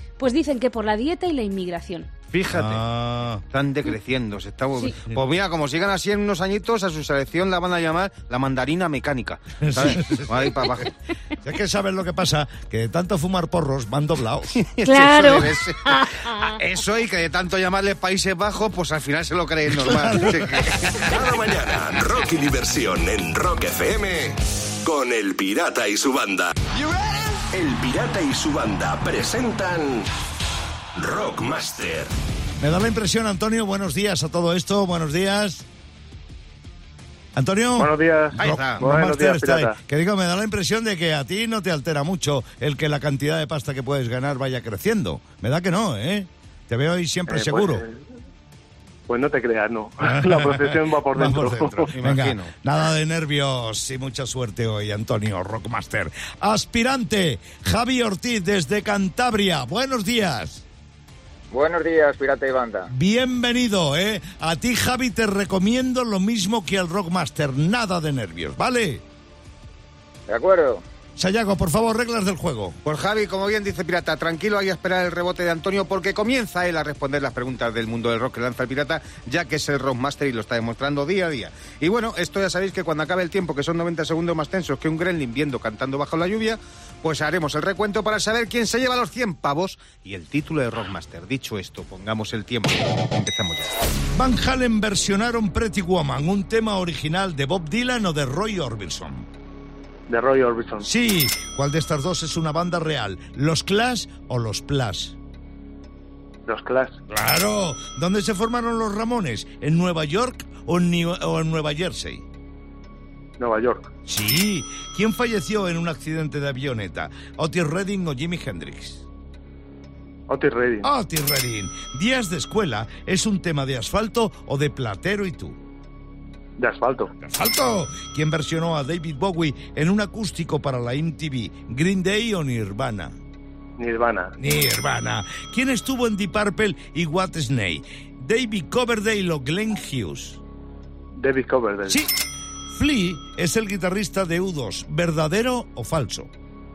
Pues dicen que por la dieta y la inmigración. Fíjate. Ah, Están decreciendo. Se está... Sí. Pues mira, como sigan así en unos añitos, a su selección la van a llamar la mandarina mecánica. ¿Sabes? Ahí para abajo. es que sabes lo que pasa, que de tanto fumar porros van doblados. Claro. Eso, y que de tanto llamarle Países Bajos, pues al final se lo creen normal. Cada mañana, rock y diversión en Rock FM con El Pirata y su banda. El Pirata y su banda presentan Rockmaster. Me da la impresión, Antonio, buenos días a todo esto, buenos días. Antonio. Buenos días. Ahí está. Rock Buenos Master días, está ahí. Que digo, me da la impresión de que a ti no te altera mucho el que la cantidad de pasta que puedes ganar vaya creciendo. Me da que no, ¿eh? Te veo ahí siempre Eh, seguro. Pues, eh, pues no te creas, no. La procesión va por Va dentro. Venga, Imagino. nada de nervios y mucha suerte hoy, Antonio Rockmaster. Aspirante, Javi Ortiz desde Cantabria. Buenos días. Buenos días, Pirata y Banda. Bienvenido, ¿eh? A ti, Javi, te recomiendo lo mismo que al Rockmaster. Nada de nervios, ¿vale? ¿De acuerdo? Sayago, por favor, reglas del juego. Pues Javi, como bien dice Pirata, tranquilo hay a esperar el rebote de Antonio porque comienza él a responder las preguntas del mundo del rock que lanza el Pirata, ya que es el Rockmaster y lo está demostrando día a día. Y bueno, esto ya sabéis que cuando acabe el tiempo, que son 90 segundos más tensos que un gremlin viendo cantando bajo la lluvia, pues haremos el recuento para saber quién se lleva los 100 pavos y el título de Rockmaster. Dicho esto, pongamos el tiempo. Empezamos ya. Van Halen versionaron Pretty Woman, un tema original de Bob Dylan o de Roy Orbison. De Roy Orbison. Sí, ¿cuál de estas dos es una banda real? ¿Los Clash o los Plus? Los Clash. Claro. ¿Dónde se formaron los Ramones? ¿En Nueva York o en, New- o en Nueva Jersey? Nueva York. Sí. ¿Quién falleció en un accidente de avioneta? ¿Otis Redding o Jimi Hendrix? Otis Redding. Otis Redding. Días de escuela es un tema de asfalto o de Platero y tú. De asfalto. ¡Asfalto! ¿Quién versionó a David Bowie en un acústico para la MTV? ¿Green Day o Nirvana? Nirvana. Nirvana. ¿Quién estuvo en Deep Purple y What Snake? ¿David Coverdale o Glenn Hughes? David Coverdale. Sí. Flea es el guitarrista de U2. ¿Verdadero o falso?